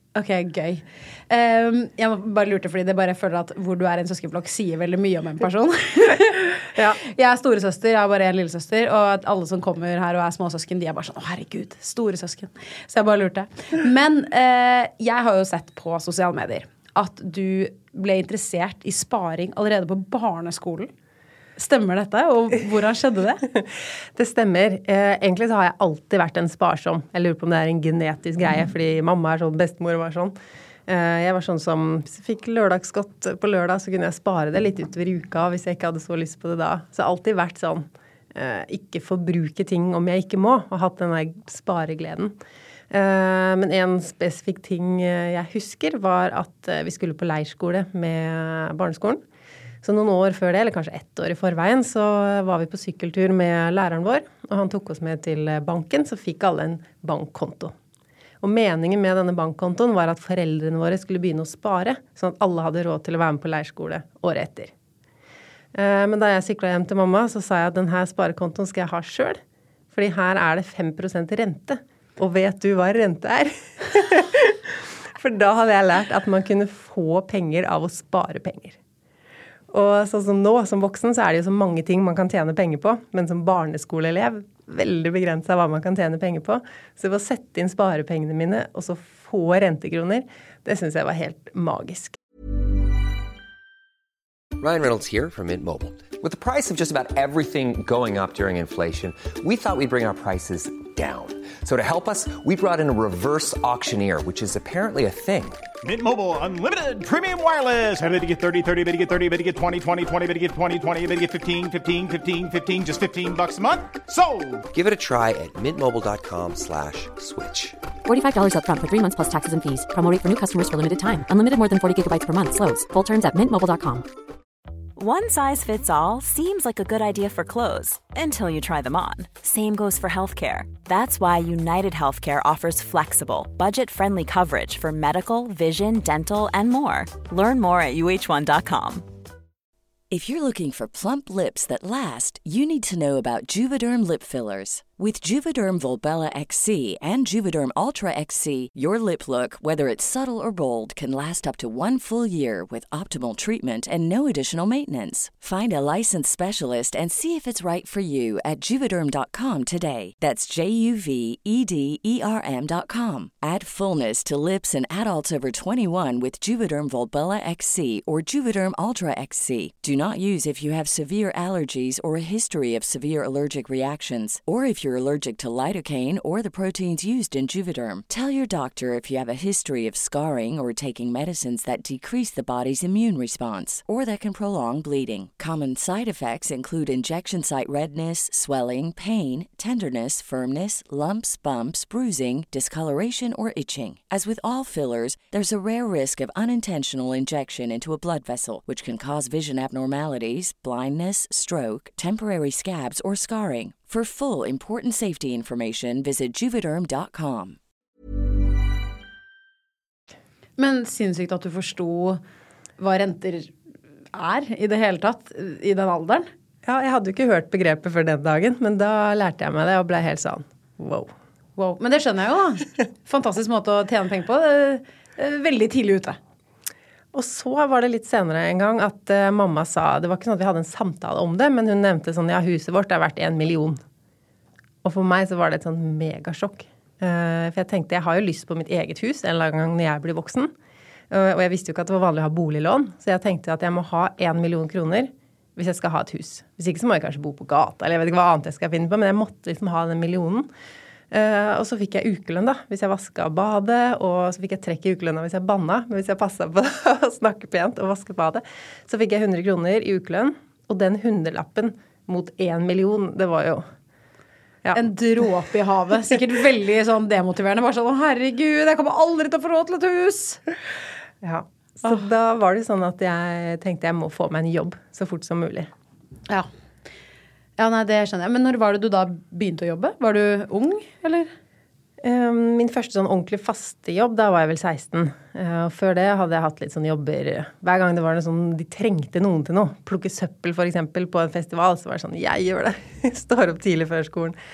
Ok, gøy. Um, jeg bare lurte, fordi det bare jeg føler at hvor du er i en søskenflokk, sier veldig mye om en person. Ja. Jeg er storesøster, jeg har bare en lillesøster, og at alle som kommer her og er småsøsken, de er bare sånn Å, herregud, storesøsken. Så jeg bare lurte. Men uh, jeg har jo sett på sosiale medier at du ble interessert i sparing allerede på barneskolen. Stemmer dette, og hvordan skjedde det? Det stemmer. Eh, egentlig så har jeg alltid vært en sparsom. Jeg lurer på om det er en genetisk greie, fordi mamma er sånn, bestemor var sånn. Eh, jeg var sånn som fikk lørdagsgodt på lørdag, så kunne jeg spare det litt utover uka hvis jeg ikke hadde så lyst på det da. Så jeg har alltid vært sånn eh, ikke forbruke ting om jeg ikke må, og hatt den der sparegleden. Men en spesifikk ting jeg husker, var at vi skulle på leirskole med barneskolen. Så noen år før det, eller kanskje ett år i forveien, så var vi på sykkeltur med læreren vår. Og han tok oss med til banken, så fikk alle en bankkonto. Og meningen med denne bankkontoen var at foreldrene våre skulle begynne å spare, sånn at alle hadde råd til å være med på leirskole året etter. Eh, Men da jeg sykla hjem til mamma, så sa jeg at denne sparekontoen skal jeg ha sjøl. Fordi her er det 5% rente. Og vet du hva rente er? For da hadde jeg lært at man kunne få penger av å spare penger. Og sånn som nå, som voksen, så er det jo så mange ting man kan tjene penger på. Men som barneskoleelev, veldig begrensa hva man kan tjene penger på. Så å sette inn sparepengene mine, og så få rentekroner, det syns jeg var helt magisk. Ryan Reynolds here from Mint Mobile. With the price of just about everything going up during inflation, we thought we'd bring our prices down. So to help us, we brought in a reverse auctioneer, which is apparently a thing. Mint Mobile unlimited premium wireless. Ready to get 30, 30, bit to get 30, bit to get 20, 20, 20, bit to get 20, 20, bit to get 15, 15, 15, 15 just 15 bucks a month. So, Give it a try at mintmobile.com slash switch. $45 upfront for three months plus taxes and fees. Promo for new customers for limited time. Unlimited more than 40 gigabytes per month. Slows. Full terms at mintmobile.com. One size fits all seems like a good idea for clothes until you try them on. Same goes for healthcare. That's why United Healthcare offers flexible, budget friendly coverage for medical, vision, dental, and more. Learn more at uh1.com. If you're looking for plump lips that last, you need to know about Juvederm lip fillers. With Juvederm Volbella XC and Juvederm Ultra XC, your lip look, whether it's subtle or bold, can last up to one full year with optimal treatment and no additional maintenance. Find a licensed specialist and see if it's right for you at juvederm.com today. That's J U V E D E R M.com. Add fullness to lips in adults over 21 with Juvederm Volbella XC or Juvederm Ultra XC. Do not use if you have severe allergies or a history of severe allergic reactions, or if you're allergic to lidocaine or the proteins used in Juvederm. Tell your doctor if you have a history of scarring or taking medicines that decrease the body's immune response or that can prolong bleeding. Common side effects include injection site redness, swelling, pain, tenderness, firmness, lumps, bumps, bruising, discoloration, or itching. As with all fillers, there's a rare risk of unintentional injection into a blood vessel, which can cause vision abnormalities, blindness, stroke, temporary scabs, or scarring. For full important safety information, visit juvederm.com. Men sinnssykt at du forsto hva renter er i det hele tatt i den alderen. Ja, jeg hadde jo ikke hørt begrepet før den dagen, men da lærte jeg meg det og ble helt sånn wow. Wow. Men det skjønner jeg jo, da. Fantastisk måte å tjene penger på. Eh, Veldig tidlig ute. Og så var det litt senere en gang at uh, mamma sa Det var ikke sånn at vi hadde en samtale om det, men hun nevnte sånn Ja, huset vårt er verdt en million. Og for meg så var det et sånn megasjokk. Uh, for jeg tenkte jeg har jo lyst på mitt eget hus en eller annen gang når jeg blir voksen. Uh, og jeg visste jo ikke at det var vanlig å ha boliglån, så jeg tenkte at jeg må ha én million kroner hvis jeg skal ha et hus. Hvis ikke så må jeg kanskje bo på gata, eller jeg vet ikke hva annet jeg skal finne på, men jeg måtte liksom ha den millionen. Eh, og så fikk jeg ukelønn da, hvis jeg vaska badet, og så fikk jeg trekk i ukelønna hvis jeg banna. Men hvis jeg passa på å snakke pent og vaske badet, så fikk jeg 100 kroner i ukelønn. Og den hundrelappen mot én million, det var jo ja. En dråpe i havet. Sikkert veldig sånn demotiverende. Bare sånn 'Å, herregud, jeg kommer aldri til å få råd til et hus'. Ja. Så da var det sånn at jeg tenkte jeg må få meg en jobb så fort som mulig. Ja. Ja, nei, det skjønner jeg. Men når var det du da begynte å jobbe? Var du ung, eller? Um, Min første sånn ordentlig faste jobb, da var jeg vel 16. Uh, Og før det hadde jeg hatt litt sånn jobber Hver gang det var noe sånn, de trengte noen til noe. Plukke søppel, eksempel, på en festival. Så var det sånn Jeg gjør det! Står opp tidlig før skolen.